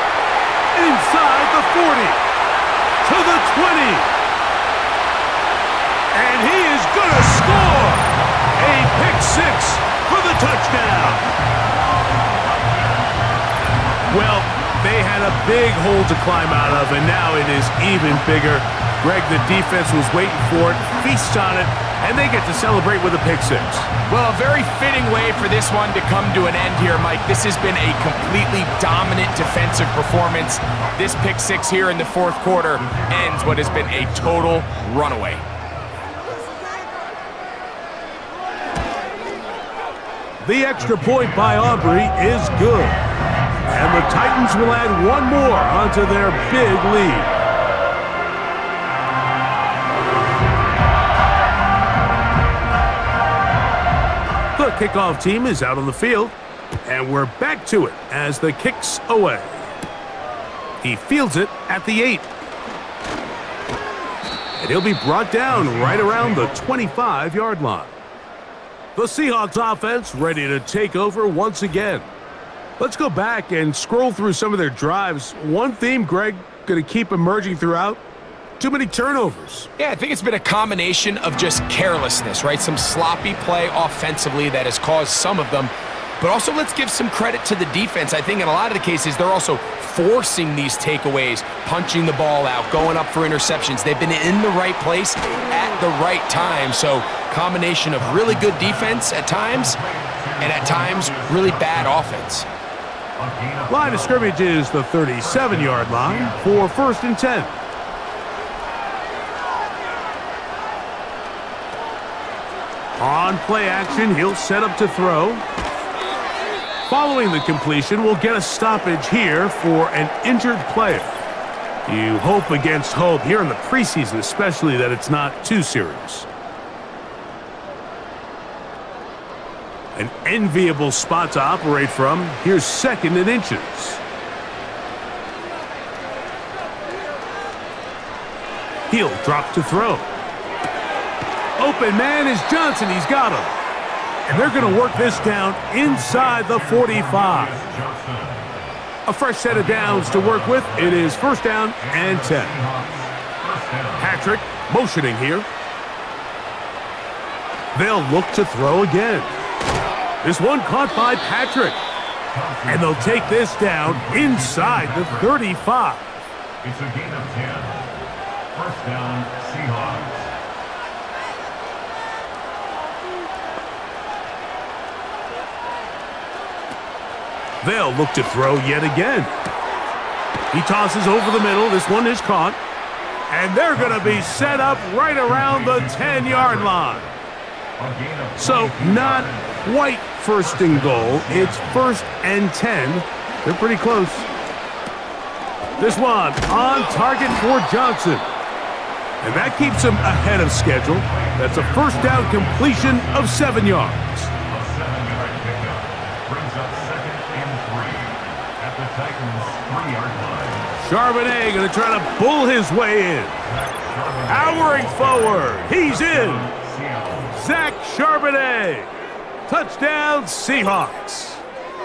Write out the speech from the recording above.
Inside the 40. To the 20. And he is going to score. A pick six for the touchdown. Well, they had a big hole to climb out of, and now it is even bigger. Greg, the defense was waiting for it, feasts on it, and they get to celebrate with a pick six. Well, a very fitting way for this one to come to an end here, Mike. This has been a completely dominant defensive performance. This pick six here in the fourth quarter ends what has been a total runaway. The extra point by Aubrey is good. And the Titans will add one more onto their big lead. Kickoff team is out on the field, and we're back to it as the kicks away. He fields it at the 8. And he'll be brought down right around the 25-yard line. The Seahawks offense ready to take over once again. Let's go back and scroll through some of their drives. One theme, Greg, going to keep emerging throughout too many turnovers. Yeah, I think it's been a combination of just carelessness, right? Some sloppy play offensively that has caused some of them. But also, let's give some credit to the defense. I think in a lot of the cases, they're also forcing these takeaways, punching the ball out, going up for interceptions. They've been in the right place at the right time. So, combination of really good defense at times and at times really bad offense. Line of scrimmage is the 37-yard line for first and 10. On play action, he'll set up to throw. Following the completion, we'll get a stoppage here for an injured player. You hope against hope here in the preseason, especially that it's not too serious. An enviable spot to operate from. Here's second in inches. He'll drop to throw. Open man is Johnson. He's got him. And they're going to work this down inside the 45. A fresh set of downs to work with. It is first down and 10. Patrick motioning here. They'll look to throw again. This one caught by Patrick. And they'll take this down inside the 35. It's a gain of 10. First down, Seahawks. They'll look to throw yet again. He tosses over the middle. This one is caught. And they're going to be set up right around the 10-yard line. So not quite first and goal. It's first and 10. They're pretty close. This one on target for Johnson. And that keeps him ahead of schedule. That's a first down completion of seven yards. Charbonnet going to try to pull his way in. Powering forward. He's in. Zach Charbonnet. Touchdown, Seahawks.